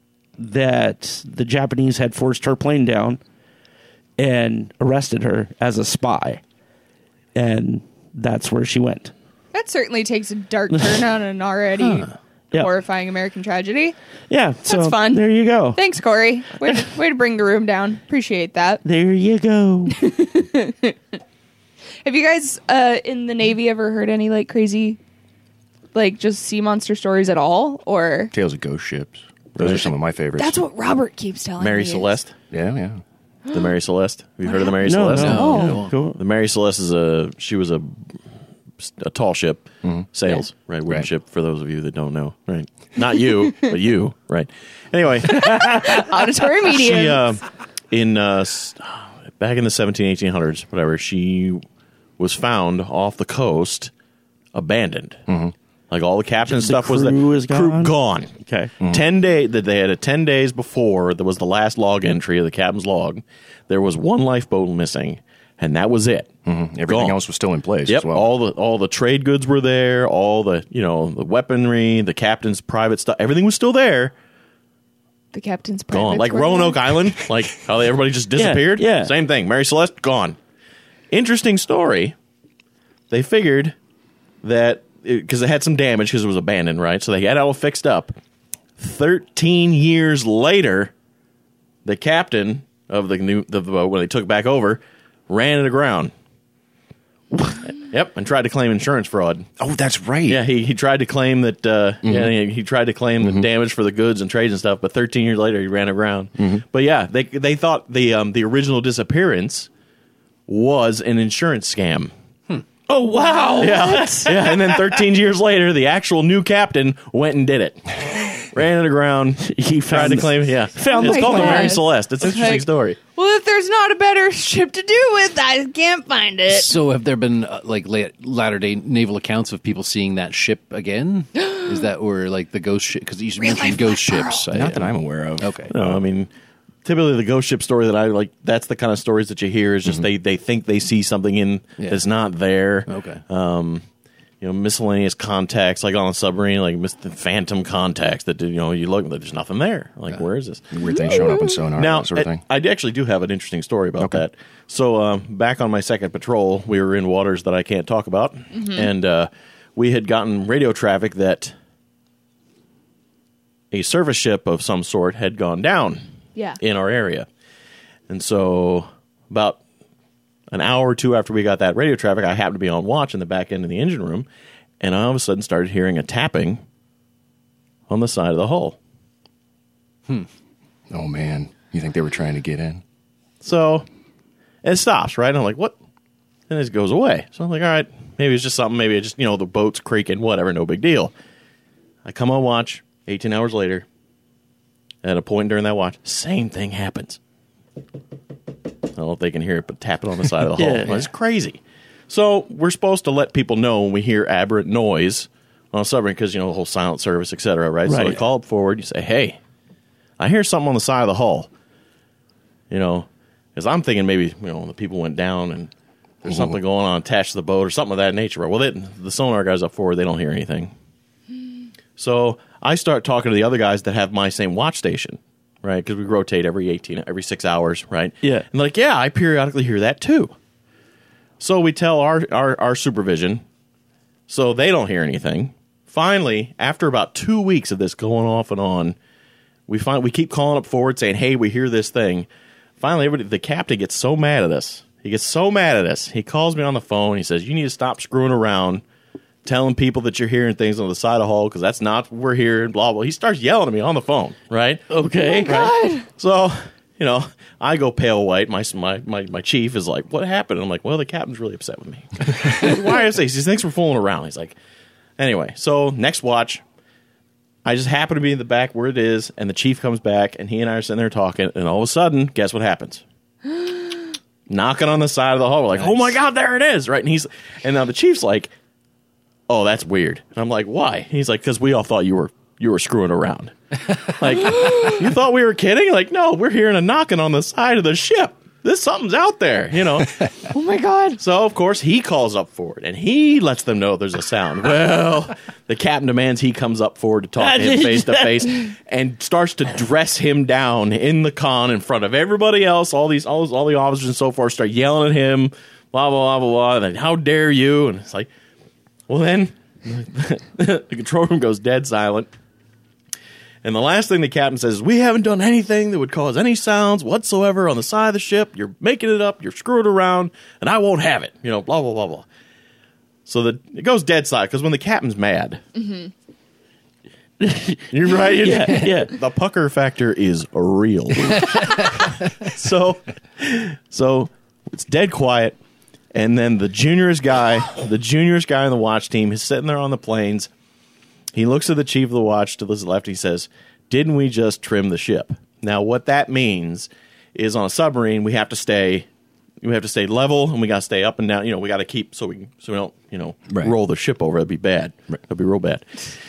that the Japanese had forced her plane down and arrested her as a spy, and that's where she went. That certainly takes a dark turn on an already Yeah. horrifying American tragedy. Yeah, that's so fun. There you go. Thanks, Corey. Way to, way to bring the room down. Appreciate that. there you go. Have you guys uh, in the Navy ever heard any like crazy, like just sea monster stories at all? Or Tales of ghost ships. Those are some of my favorites. that's what Robert keeps telling me. Mary is- Celeste. Yeah, yeah. The Mary Celeste. Have you heard of the no, Mary Celeste? no, Oh. no. Go- The Mary Celeste is a she was a a tall ship, sails, right? Wooden Mm-hmm. Right. ship for those of you that don't know, right? Not you, but you, right? Anyway, auditory medium. she uh, in uh, s- back in the 17 1800s, whatever. She was found off the coast, abandoned. Mm-hmm. Like all the captain the stuff was the crew is gone? Crew gone. Okay. Oh Mm-hmm. Ten day that they had a ten days before that was the last log entry of the captain's log. There was one lifeboat missing, and that was it. Mm, Mm-hmm. Everything Gone. else was still in place. Yep, As well. all the all the trade goods were there. All the you know the weaponry, the captain's private stuff, everything was still there. the captain's Gone private like plane. Roanoke Island, like how they- everybody just disappeared. yeah. same thing. Mary Celeste gone. Interesting story. They figured that because it had some damage because it was abandoned, right? So they got it all fixed up. Thirteen years later, the captain of the new the boat when they took back over ran it aground. yep, and tried to claim insurance fraud. oh, that's right. Mm-hmm. Yeah, he, he tried to claim that. Uh, Yeah, he, he tried to claim the damage for the goods and trades and stuff. But 13 years later, he ran aground. Mm-hmm. But yeah, they they thought the um, the original disappearance was an insurance scam. Hmm. Oh wow! Yeah, yeah. And then 13 years later, the actual new captain went and did it. Ran it aground. He Tried found to the- claim. Yeah, found it's the called the Mary God. Celeste. It's an interesting Like- story. Well, if there's not a better ship to do with, I can't find it. So have there been uh, like latter day naval accounts of people seeing that ship again? Is that where like the ghost ship? Because you mentioned ghost ships. I- Not that I'm aware of. okay. No, I mean, typically the ghost ship story that I like, that's the kind of stories that you hear is just they, they think they see something in Yeah. that's not there. Okay. Um, you know, miscellaneous contacts, like on a submarine, like mis- phantom contacts that, you know, you look, there's nothing there. Like, where is this? Weird thing showing up in sonar. Now, that sort of I- thing. I, actually do have an interesting story about that. So, um, back on my second patrol, we were in waters that I can't talk about, and uh, we had gotten radio traffic that a service ship of some sort had gone down Yeah. in our area. And so, about an hour or two after we got that radio traffic, I happened to be on watch in the back end of the engine room, and I all of a sudden started hearing a tapping on the side of the hull. oh man, you think they were trying to get in? So it stops, right? And I'm like, what? And it just goes away. So I'm like, all right, maybe it's just something. Maybe it's just, you know, the boat's creaking, whatever, no big deal. I come on watch 18 hours later. At a point during that watch, same thing happens. I don't know if they can hear it, but tap it on the side of the hull. Yeah, It's crazy. So we're supposed to let people know when we hear aberrant noise on a submarine because, you know, the whole silent service, et cetera, right? So Right. you call up forward, you say, hey, I hear something on the side of the hull you know, because I'm thinking maybe you know the people went down and there's something going on attached to the boat or something of that nature. Well, they, the sonar guys up forward, they don't hear anything. So I start talking to the other guys that have my same watch station, right? Because we rotate every eighteen, every six hours, right? Yeah. And like, yeah, I periodically hear that too. So we tell our our, our supervision, So they don't hear anything. Finally, after about two weeks of this going off and on, we find we keep calling up forward saying, "Hey, we hear this thing." Finally, everybody, the captain gets so mad at us. He gets so mad at us. He calls me on the phone. He says, "You need to stop screwing around, telling people that you're hearing things on the side of the hall because that's not what we're hearing." Blah blah. He starts yelling at me on the phone. Right? Okay. So, you know, I go pale white. My, my, my, my chief is like, what happened? And I'm like, well, the captain's really upset with me. Why is this? He thinks we're fooling around. He's like, anyway, so next watch, I just happen to be in the back where it is, and the chief comes back, and he and I are sitting there talking, and all of a sudden, guess what happens? Knocking on the side of the hall, we're like, "Oh my god, there it is!" Right, and he's, and now the chief's like, "Oh, that's weird." And I'm like, "Why?" He's like, "Because we all thought you were you were screwing around." Like, you thought we were kidding? Like, no, we're hearing a knocking on the side of the ship. This something's out there, you know. Oh my god. so of course he calls up forward and he lets them know there's a sound. Well, the captain demands he comes up forward to talk to him face to face and starts to dress him down in the con in front of everybody else. All these all, all the officers and so forth start yelling at him, blah blah blah blah blah. And then how dare you? And it's like, well then the control room goes dead silent. And the last thing the captain says is, We haven't done anything that would cause any sounds whatsoever on the side of the ship. You're making it up. You're screwing around, and I won't have it. You know, blah, blah, blah, blah. So the, it goes dead silent because when the captain's mad, you're right. you Yeah, yeah. The pucker factor is real. so, so it's dead quiet. And then the juniorist guy, the juniorist guy on the watch team, is sitting there on the planes. He looks at the chief of the watch to his left. He says, "Didn't we just trim the ship?" Now, what that means is, on a submarine, we have to stay, we have to stay level, and we got to stay up and down. You know, we got to keep so we so we don't you know Right. roll the ship over. That'd be bad. That'd be real bad.